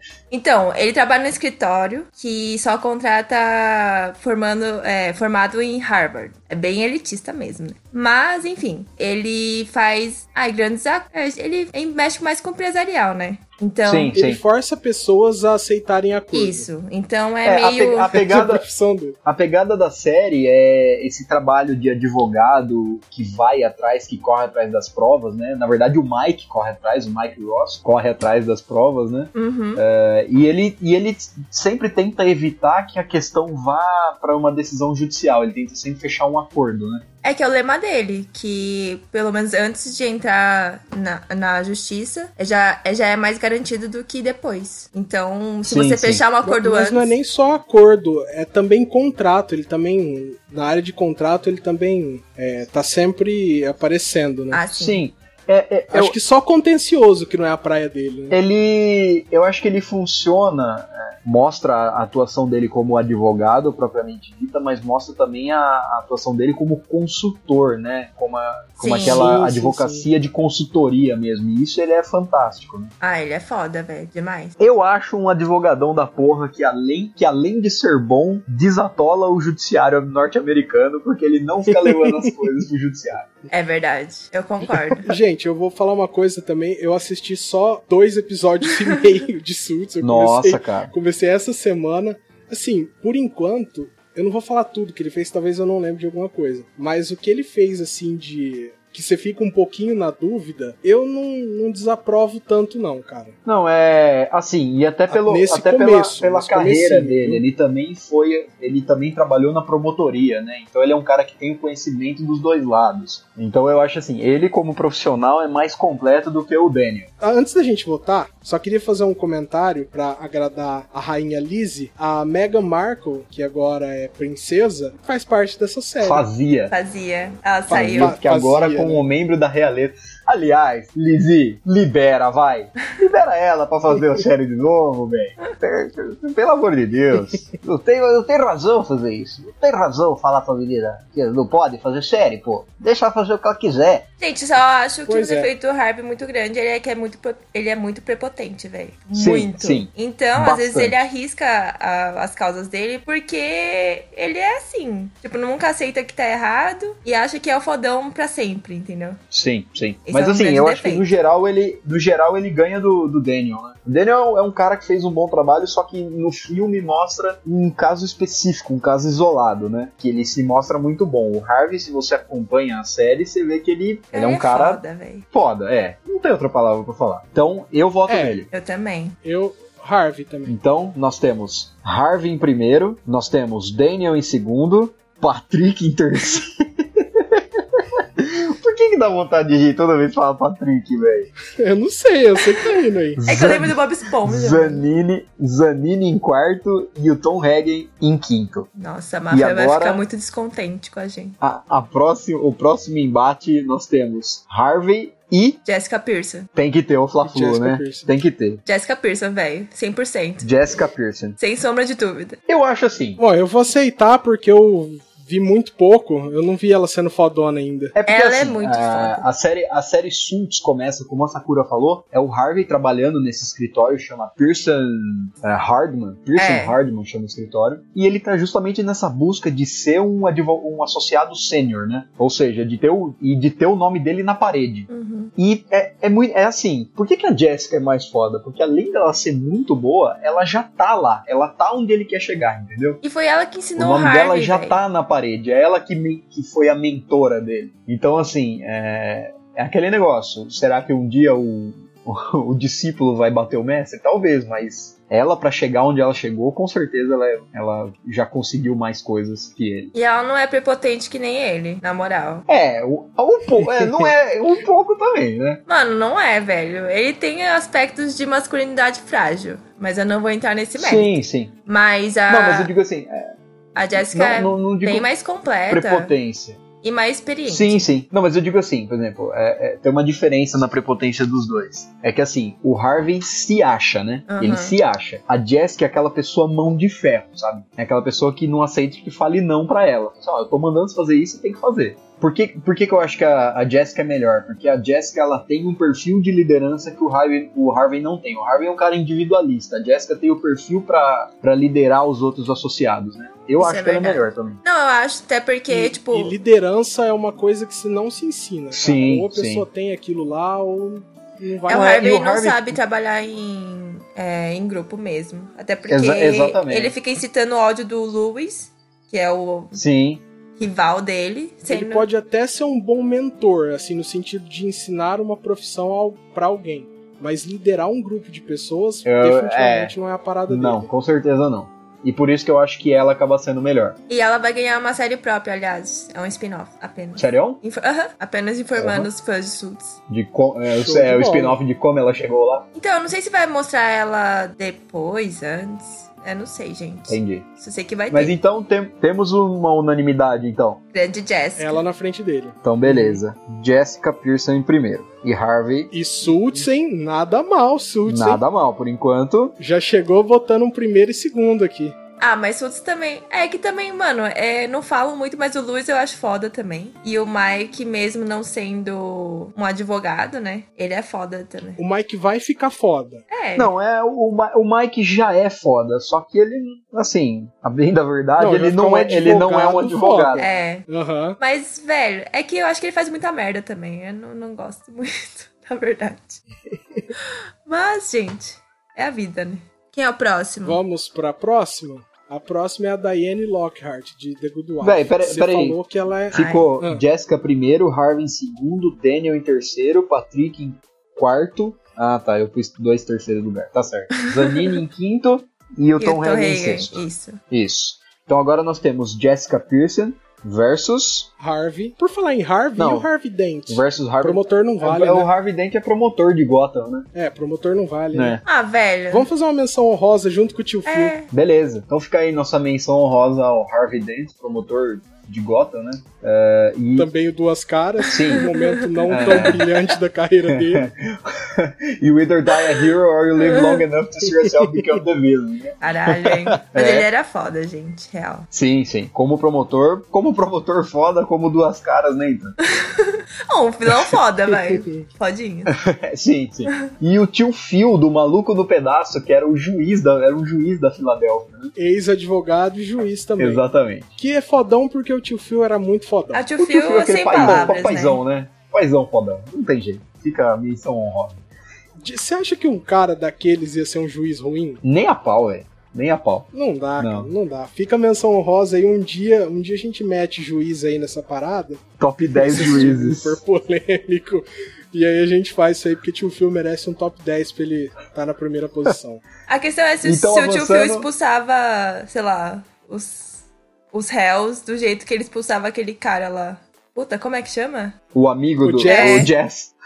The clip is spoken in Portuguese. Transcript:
Então, ele trabalha no escritório que só contrata formando, é, formado em Harvard. É bem elitista mesmo, né? Mas, enfim, ele faz ai, grandes acordos. Ele mexe mais com o empresarial, né? Então, sim, Ele sim. força pessoas a aceitarem a coisa. isso. Então é, É, a pe- meio. a Essa é a pegada, profissão dele. A pegada da série é esse trabalho de advogado que vai atrás, que corre atrás das provas, né? Na verdade, o Mike corre atrás, o Mike Ross corre atrás das provas, né? Uhum. É, e, ele, e ele sempre tenta evitar que a questão vá para uma decisão judicial, ele tenta sempre fechar um acordo, né? É que é o lema dele, que pelo menos antes de entrar na, na justiça, é já, é- já é mais garantido do que depois. Então, se Sim, você sim. fechar um acordo Mas antes. não é nem só acordo, é também contrato. Ele também, na área de contrato, ele também é, tá sempre aparecendo, né? Ah, sim. Sim. É, é, eu- Acho que só contencioso que não é a praia dele, né? ele eu acho que ele funciona é, mostra a atuação dele como advogado propriamente dita mas mostra também a, a atuação dele como consultor né como, a- como Sim. aquela Sim, sim, advocacia de consultoria mesmo e isso ele é fantástico né? Ah, ele é foda, velho. Demais. eu acho um advogadão da porra que além que além de ser bom desatola o judiciário norte-americano porque ele não fica levando as coisas pro judiciário É verdade. Eu concordo. Gente, eu vou falar uma coisa também. Eu assisti só dois episódios e meio de Suits. Eu nossa comecei, cara comecei essa semana. Assim, por enquanto, eu não vou falar tudo que ele fez, talvez eu não lembre de alguma coisa. Mas o que ele fez, assim, de. que você fica um pouquinho na dúvida, eu não, não desaprovo tanto, não, cara. Não, é assim, e até pelo Nesse até começo, pela, pela nesse carreira comecinho. dele, ele também foi, ele também trabalhou na promotoria, né? Então ele é um cara que tem o conhecimento dos dois lados. Então eu acho assim, ele como profissional é mais completo do que o Daniel. Ah, Antes da gente votar, só queria fazer um comentário pra agradar a rainha Lizzie. A Meghan Markle, que agora é princesa, faz parte dessa série. Fazia. Fazia. Ela Fazia, saiu. Fa- porque agora fazia, como né? membro da realeza. Aliás, Lizzy, libera, vai. Libera ela pra fazer o série de novo, velho. Pelo amor de Deus. Não tem, não tem razão fazer isso. Não tem razão falar pra menina que não pode fazer série, pô. Deixa ela fazer o que ela quiser. Gente, só acho que Pois o é. defeito do Harvey muito grande ele é que é muito, pro- ele é muito prepotente, velho. Sim, Muito. sim. Então, às vezes Bastante. ele arrisca a- as causas dele porque ele é assim. Tipo, nunca aceita que tá errado e acha que é o fodão pra sempre, entendeu? Sim, sim. Esse Mas é um assim, grande eu acho que defeito. no geral ele, no geral ele ganha do, do Daniel, né? O Daniel é um cara que fez um bom trabalho, só que no filme mostra um caso específico, um caso isolado, né? Que ele se mostra muito bom. O Harvey, se você acompanha a série, você vê que ele, ele é um cara foda, velho. foda, é. Não tem outra palavra pra falar. Então, eu voto É. nele. Eu também. Eu, Harvey também. Então, nós temos Harvey em primeiro, nós temos Daniel em segundo, Patrick em terceiro. Por que, que dá vontade de rir toda vez que fala Patrick, velho? Eu não sei, eu sei que tá indo aí. É que eu lembro do Bob Esponja. Zanini, Zanini em quarto e o Tom Hagen em quinto. Nossa, a máfia vai agora- ficar muito descontente com a gente. A, a próxima, o próximo embate nós temos Harvey e Jessica Pearson. tem que ter o Fla-Flu, Jessica né? Pearson. Tem que ter. Jessica Pearson, velho. 100%. Jessica Pearson. Sem sombra de dúvida. Eu acho assim. Bom, eu vou aceitar porque eu vi muito pouco, eu não vi ela sendo fodona ainda. É porque, Ela é assim, muito foda. a, a série A série Suits começa, como a Sakura falou, é o Harvey trabalhando nesse escritório, chama Pearson eh, Hardman. Pearson É. Hardman chama o escritório. E ele tá justamente nessa busca de ser um, advo- um associado sênior, né? Ou seja, de ter o, e de ter o nome dele na parede. Uhum. E é, é muito. É assim, por que, que a Jessica é mais foda? Porque além dela ser muito boa, ela já tá lá. Ela tá onde ele quer chegar, entendeu? E foi ela O que ensinou nome Harvey, dela já véi. tá na parede. É ela que, me- que foi a mentora dele. Então, assim, é, é aquele negócio. Será que um dia o, o, discípulo vai bater o mestre? Talvez, mas ela, pra chegar onde ela chegou, com certeza ela, é- ela já conseguiu mais coisas que ele. E ela não é prepotente que nem ele, na moral. É, um, um pouco. É, não é um pouco também, né? Mano, não é, velho. Ele tem aspectos de masculinidade frágil. Mas eu não vou entrar nesse mérito. Sim, sim. Mas a, Não, mas eu digo assim, é, a Jessica não, não, não é digo bem mais completa prepotência. e mais experiente. Sim, sim. Não, mas eu digo assim, por exemplo, é- é, tem uma diferença na prepotência dos dois. É que assim, o Harvey se acha, né? Aham. Ele se acha. A Jessica é aquela pessoa mão de ferro, sabe? É aquela pessoa que não aceita que fale não pra ela. Fala assim, ó, eu tô mandando você fazer isso, você tem que fazer. Por que, por que, que eu acho que a, a Jessica é melhor? Porque a Jessica ela tem um perfil de liderança que o Harvey, o Harvey não tem. O Harvey é um cara individualista. A Jessica tem o perfil pra pra liderar os outros associados, né? Eu Isso acho é que ela é verdade. melhor também. Não, eu acho até porque, e, tipo... e liderança é uma coisa que se não se ensina. cara. Sim, Ou a pessoa tem aquilo lá, ou não vai É, o Não, é- lá. e Harvey o não Harvey- sabe trabalhar em, é, em grupo mesmo. Até porque Exa- exatamente. ele fica incitando o ódio do Lewis, que é o Sim. rival dele. Ele Sendo... pode até ser um bom mentor, assim, no sentido de ensinar uma profissão ao, pra alguém. Mas liderar um grupo de pessoas Eu- definitivamente não é a parada Não, dele. com certeza não. E por isso que eu acho que ela acaba sendo melhor. E ela vai ganhar uma série própria, aliás. É um spin-off, apenas. Sério? Inf- Aham, apenas informando Aham. os fãs de Suits. De co- é, Show o, é, de o bola. spin-off de como ela chegou lá. Então, eu não sei se vai mostrar ela depois, antes. Eu não sei, gente. Entendi. Só sei que vai Mas ter. então tem- temos uma unanimidade, então. Grande Jessica. Ela na frente dele. Então, beleza. Jessica Pearson em primeiro. E Harvey, E Sultzen, nada mal, Sultzen. nada mal, por enquanto. Já chegou botando um primeiro e segundo aqui. Ah, mas Suits também. É que também, mano, é, não falo muito, mas o Luiz eu acho foda também. E o Mike, mesmo não sendo um advogado, né? Ele é foda também. O Mike vai ficar foda. É. Não, é o, Ma- o Mike já é foda, só que ele, assim, a bem da verdade, Não, ele, ele vai não é, ficar um ele não é um advogado foda. advogado. É. Aham. Mas, velho, é que eu acho que ele faz muita merda também. Eu não, não gosto muito, na verdade. mas, gente, é a vida, né? Quem é o próximo? Vamos pra próxima? A próxima é a Diane Lockhart, de The Good Wife. Véi, pera- Você pera aí. falou que ela é... Ficou Ai, ah. Jessica primeiro, Harvey em segundo, Daniel em terceiro, Patrick em quarto. Ah, tá. Eu pus dois terceiro lugar. Tá certo. Zanini em quinto e o E o Tom Hanks em Hagen, sexto. Isso. Isso. Então agora nós temos Jessica Pearson versus Harvey. Por falar em Harvey, Não. e o Harvey Dent? versus Harvey. Promotor não vale, É, o né? Harvey Dent é promotor de Gotham, né? É, promotor não vale, né? É. Ah, velho. Vamos fazer uma menção honrosa junto com o tio Phil. É, Beleza. Então fica aí nossa menção honrosa ao Harvey Dent, promotor de Gotham, né? É, e Também o Duas Caras, Sim. um momento não É. tão brilhante da carreira dele. You either die a hero or you live long enough to see yourself become the villain. né? caralho, hein? Mas É. ele era foda, gente, real. Sim, sim. Como promotor, como promotor foda, como duas caras, né? Então. Oh, um vilão foda, velho. Fodinho. É, sim, sim. E o tio Phil, do maluco do pedaço, que era o juiz da, era um juiz da Filadélfia. né? Ex-advogado e juiz também. Exatamente. Que é fodão porque o tio Phil era muito fodão. A tio O tio Phil, sem é paizão, palavras, né? paizão, né? Paizão fodão. Não tem jeito. Fica a menção honrosa. De- Você acha que um cara daqueles ia ser um juiz ruim? Nem a pau, velho. Nem a pau. Não dá, Não. cara, não dá. Fica a menção honrosa aí, um dia, um dia a gente mete juiz aí nessa parada. Top 10 Se juízes. for polêmico. E aí a gente faz isso aí, porque tio Phil merece um top 10 pra ele estar na primeira posição. A questão é se, Então, se o tio Phil avançando- expulsava, sei lá, os, os réus do jeito que ele expulsava aquele cara lá. Puta, como é que chama? O amigo O do Jazz. o Jazz.